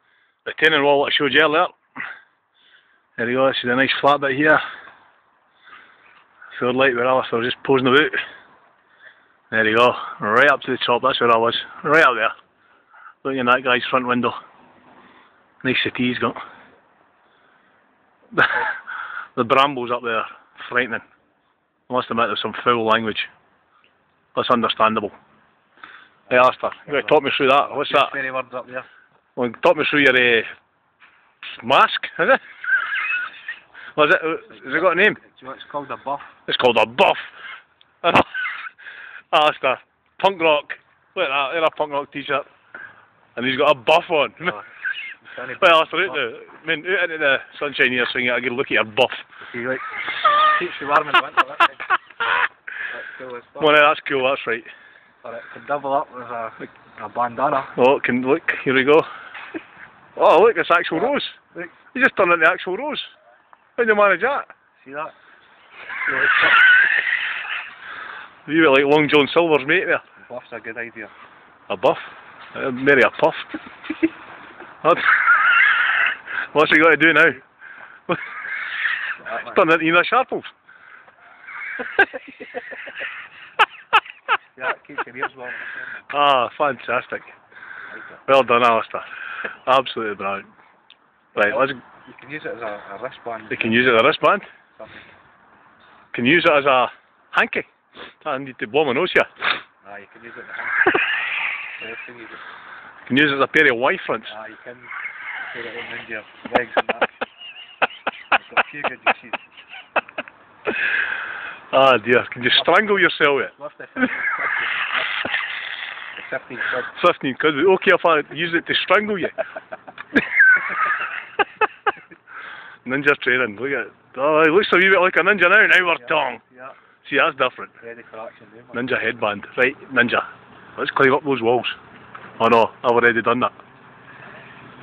retaining wall that I showed you earlier. There you go, this is a nice flat bit here. Third light where Alistair was just posing about. There you go, right up to the top, that's where I was. Right up there. Looking in that guy's front window. Nice city he's got. the brambles up there, frightening. I must admit there's some foul language. That's understandable. Hey Alistair, you talk me through that. What's that? Many words up there. Well, talk me through your uh, mask, is it? Was it? Has it got a name? It's called a buff. It's called a buff. Alistair, punk rock. Look at that, in a punk rock t-shirt. And he's got a buff on. Oh, well, Alistair, out, the, I mean, out into the sunshine here so you get a good look at your buff. See, like, keeps you warm in the winter. That's cool as fuck. Well, that's cool, that's right. Or it can double up with a, a bandana. Oh, it can, look, here we go. Oh, look, it's Axl Yeah. rose. Look. You just turned into Axl Rose. How do you manage that? See that? You were like Long John Silver's mate there. Buff's a good idea. A buff? Uh, maybe a puff. What- What's he got to do now? Man. Turn into Ena Sharples. Yeah, it keeps your ears warm. ah, fantastic. Well done, Alistair. Absolutely brilliant. Right, let's. You can use it as a, a wristband. You can use it as a wristband. Something. Can use it as a hanky. I need to blow my nose here. Ah, you can use it in the hand. Everything you. Can use it as a pair of Y fronts. Ah, you can put it on your legs and that. You've got a few good uses. Ah dear, can you strangle yourself with it? Worth the 15 quid. 15 quid. Okay if I use it to strangle you. ninja training, look at it. Oh, it looks a wee bit like a ninja now, now we're tongue. Yeah, See, that's different. ready for action, eh, there, man. Ninja headband. Right, ninja. Let's climb up those walls. Oh no, I've already done that.